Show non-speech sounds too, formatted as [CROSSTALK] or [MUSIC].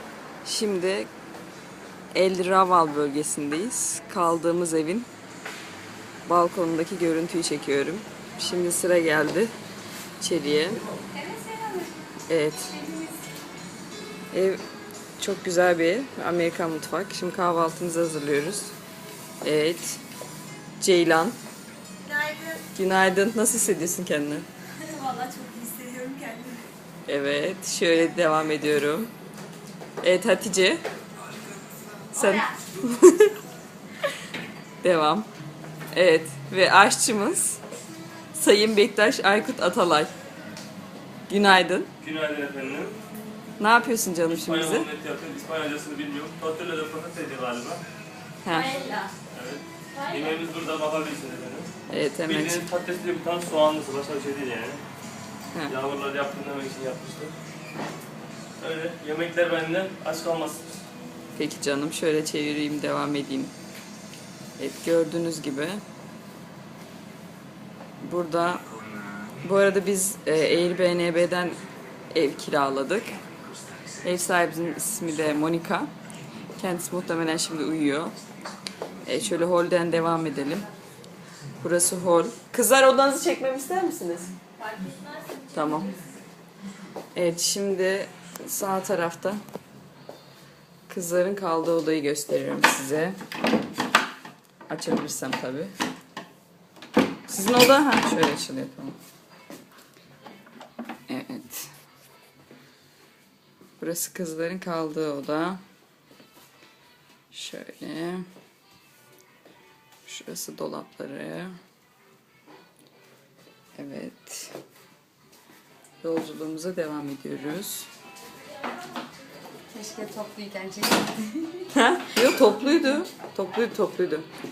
Şimdi El Raval bölgesindeyiz. Kaldığımız evin balkonundaki görüntüyü çekiyorum. Şimdi sıra geldi içeriye. Evet. Ev çok güzel bir ev. Amerikan mutfak. Şimdi kahvaltımızı hazırlıyoruz. Evet. Ceylan. Günaydın. Günaydın. Nasıl hissediyorsun kendini? [LAUGHS] Valla çok. Evet, şöyle devam ediyorum. Evet Hatice. Sen [LAUGHS] devam. Evet ve aşçımız Sayın Bektaş Aykut Atalay. Günaydın. Günaydın efendim. Ne yapıyorsun canım şimdi İspanyol omlet yaptım. İspanyolcasını bilmiyorum. Tortilla de patatesdi galiba. Ha. Evet. Yemeğimiz burada bakabilirsiniz efendim. evet hemen. Bildiğiniz patatesli bir tane soğanlısı. Başka bir şey değil yani. Yağmurlar yaptığında hemen için yapmıştım. Öyle. Yemekler benden aç kalmasın. Peki canım şöyle çevireyim devam edeyim. Evet gördüğünüz gibi burada bu arada biz e, Airbnb'den ev kiraladık. Ev sahibinin ismi de Monika. Kendisi muhtemelen şimdi uyuyor. E, şöyle holden devam edelim. Burası hol. Kızlar odanızı çekmemi ister misiniz? Tamam. Evet şimdi sağ tarafta Kızların kaldığı odayı gösteriyorum size. Açabilirsem tabii. Sizin oda ha şöyle açılıyor tamam. Evet. Burası kızların kaldığı oda. Şöyle. Şurası dolapları. Evet. Yolculuğumuza devam ediyoruz. Keşke topluyken çekeydim. Ha? Yok topluydu. Topluydu topluydu.